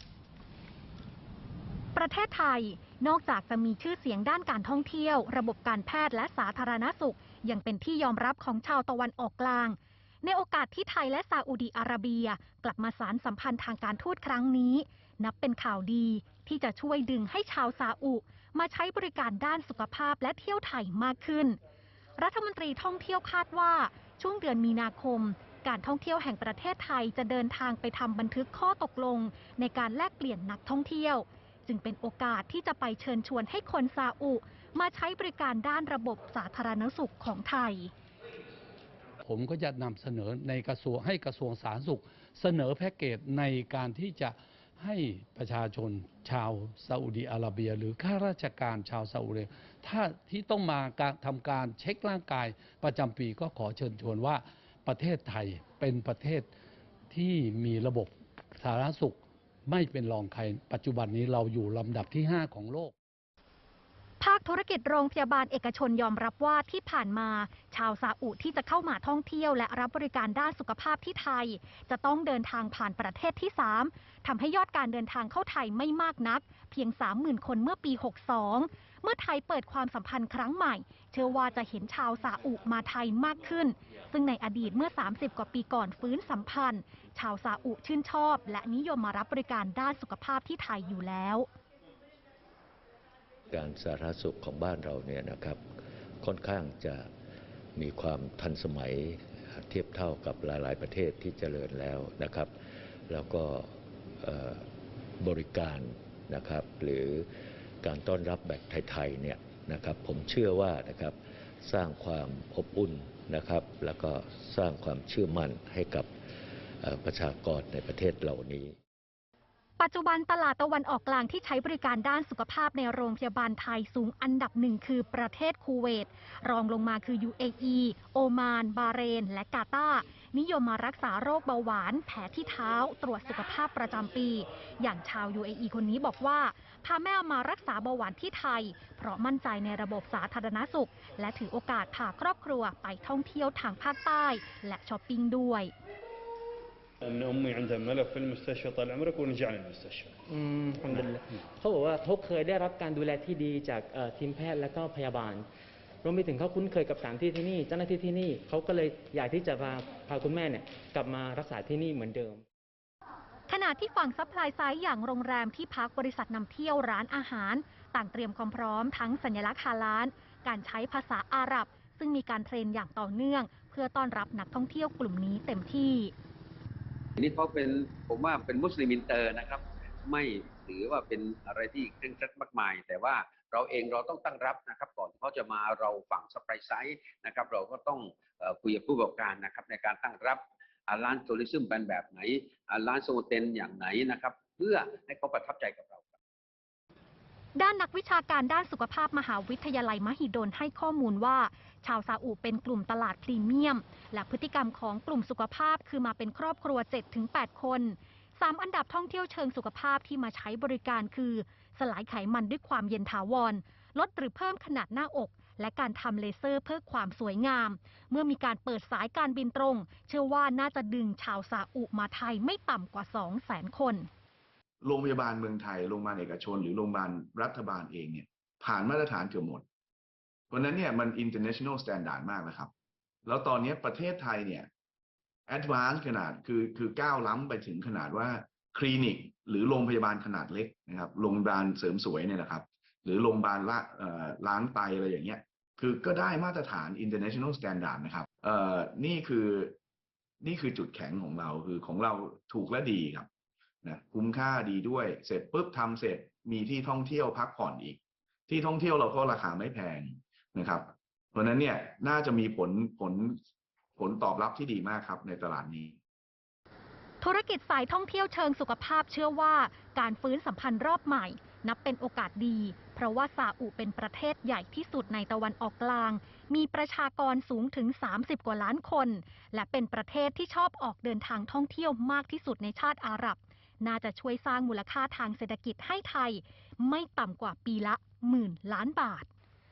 ประเทศไทย นอกจากจะมีชื่อเสียงด้านการท่องเที่ยว ระบบการแพทย์และสาธารณสุข ยังเป็นที่ยอมรับของชาวตะวันออกกลาง ในโอกาสที่ไทยและซาอุดีอาระเบีย กลับมาสารสัมพันธ์ทางการทูตครั้งนี้ นับเป็นข่าวดีที่จะช่วยดึงให้ชาวซาอุ มาใช้บริการด้านสุขภาพและเที่ยวไทยมากขึ้น รัฐมนตรีท่องเที่ยวคาดว่า ช่วงเดือนมีนาคมการท่องเที่ยวแห่งประเทศไทยจะเดินทางไปทำบันทึกข้อตกลง ในการแลกเปลี่ยนนักท่องเที่ยว จึงเป็นโอกาสที่จะไปเชิญชวนให้คนซาอุ มาใช้บริการด้านระบบสาธารณสุขของไทย ผมก็จะนำเสนอในกระทรวงให้กระทรวงสาธารณสุข เสนอแพ็กเกจในการที่จะให้ประชาชนชาวซาอุดีอาระเบีย หรือข้าราชการชาวซาอุดิถ้าที่ต้องมาทำการเช็คร่างกายประจำปีก็ขอเชิญชวนว่าประเทศไทยเป็นประเทศที่มีระบบสาธารณสุข ไม่เป็นรองใคร ปัจจุบันนี้เราอยู่ลำดับที่ 5 ของโลก ภาคธุรกิจโรงพยาบาลเอกชนยอมรับว่าที่ผ่านมา ชาวซาอุที่จะเข้ามาท่องเที่ยวและรับบริการด้านสุขภาพที่ไทย จะต้องเดินทางผ่านประเทศที่ 3ทำให้ยอดการเดินทางเข้าไทยไม่มากนัก เพียง 30,000 คนเมื่อปี 62 เมื่อไทยเปิดความสัมพันธ์ครั้งใหม่ เชื่อว่าจะเห็นชาวซาอุมาไทยมากขึ้น ซึ่งในอดีตเมื่อ 30 กว่าปีก่อนฟื้นสัมพันธ์ ชาวซาอุชื่นชอบ และนิยมมารับบริการด้านสุขภาพที่ไทยอยู่แล้ว การสาธารณสุขของบ้านเราเนี่ยนะครับ ค่อนข้างจะมีความทันสมัยเทียบเท่ากับหลาย ๆ ประเทศที่เจริญแล้วนะครับ แล้วก็บริการนะครับหรือ การต้อนรับแบบไทยๆเนี่ยนะครับผมเชื่อว่านะครับสร้างความอบอุ่นนะครับ แล้วก็สร้างความเชื่อมั่นให้กับประชากรในประเทศเหล่านี้ ปัจจุบันตลาดตะวันออกกลางที่ใช้บริการด้านสุขภาพในโรงพยาบาลไทยสูงอันดับหนึ่งคือประเทศคูเวต รองลงมาคือ UAE โอมาน บาเรน และกาตาร์นิยมมารักษาโรคเบาหวาน แผลที่เท้า ตรวจสุขภาพประจำปี อย่างชาว UAE คนนี้บอกว่า พาแม่มารักษาเบาหวานที่ไทย เพราะมั่นใจในระบบสาธารณสุข และถือโอกาสพาครอบครัวไปท่องเที่ยวทางภาคใต้ และช้อปปิ้งด้วย ان امي عندها ملف في المستشفى طال عمرك ورجعنا المستشفى อืมอัลฮัมดุลิลเขาบอกว่าเขาเคยได้รับการดูแลที่ดีจากทีมแพทย์และก็พยาบาล รวมไปถึงเขาคุ้นเคยกับสถานที่ที่นี่ เจ้าหน้าที่ที่นี่เขาก็เลยอยากที่จะพาพาคุณแม่เนี่ยกลับมารักษาที่นี่เหมือนเดิม ขณะที่ฝั่งซัพพลายไซด์อย่างโรงแรมที่พักบริษัทนำเที่ยวร้านอาหาร ต่างเตรียมความพร้อมทั้งสัญลักษณ์ฮาลานการใช้ภาษาอาหรับ ซึ่งมีการเทรนอย่างต่อเนื่อง เพื่อต้อนรับนักท่องเที่ยวกลุ่มนี้เต็มที่ นี่เขาเป็นผมว่าเป็นมุสลิมอินเตอร์นะครับ ไม่ถือว่าเป็นอะไรที่เคร่งครัดมากมาย แต่ว่าเราเองเราต้องตั้งรับนะครับก่อนที่เขาจะมาเราฝั่งสปายไซด์นะครับ เราก็ต้องคุยกับผู้ประกอบการนะครับ ในการตั้งรับอาร้านทัวริซึมเป็นแบบไหนอาร้านโซเทนอย่างไหนนะครับ เพื่อให้เขาประทับใจกับเรา ด้านนักวิชาการด้านสุขภาพมหาวิทยาลัยมหิดลให้ข้อมูลว่า ชาวซาอุเป็นกลุ่มตลาดพรีเมียม และพฤติกรรมของกลุ่มสุขภาพคือมาเป็นครอบครัว 7-8 คนสามอันดับท่องเที่ยวเชิงสุขภาพที่มาใช้บริการคือ สลายไขมันด้วยความเย็นถาวร ลดหรือเพิ่มขนาดหน้าอก และการทำเลเซอร์เพื่อความสวยงาม เมื่อมีการเปิดสายการบินตรง เชื่อว่าน่าจะดึงชาวซาอุมาไทยไม่ต่ำกว่า 200,000 คน โรงพยาบาลเมืองไทยโรงพยาบาลเอกชน หรือโรงพยาบาลรัฐบาลเองเนี่ยผ่านมาตรฐานเกือบหมด เพราะนั้นเนี่ยมัน international standard มากแล้วครับ แล้วตอนนี้ประเทศไทยเนี่ย advance ขนาดคือคือก้าวล้ำไปถึงขนาดว่าคลินิก หรือโรงพยาบาลขนาดเล็กนะครับโรงพยาบาลเสริมสวยเนี่ยนะครับ หรือโรงพยาบาลละล้างไตอะไรอย่างเงี้ยคือก็ได้มาตรฐาน international standard นะครับเอ่อนี่คือนี่คือจุดแข็งของเราคือของเราถูกและดีครับ นะคุ้มค่าดีด้วยเสร็จปุ๊บทำเสร็จมีที่ท่องเที่ยวพักผ่อนอีก ที่ท่องเที่ยวเราก็ราคาไม่แพงนะครับ เพราะฉะนั้นเนี่ยน่าจะมีผลผลผลตอบรับที่ดีมากครับในตลาดนี้ ธุรกิจสายท่องเที่ยวเชิงสุขภาพเชื่อว่าการฟื้นสัมพันธ์รอบใหม่ นับเป็นโอกาสดี เพราะว่าซาอุเป็นประเทศใหญ่ที่สุดในตะวันออกกลาง มีประชากรสูงถึง 30 กว่าล้านคน และเป็นประเทศที่ชอบออกเดินทางท่องเที่ยวมากที่สุดในชาติอาหรับ น่าจะช่วยสร้างมูลค่าทางเศรษฐกิจให้ไทย ไม่ต่ำกว่าปีละหมื่นล้านบาท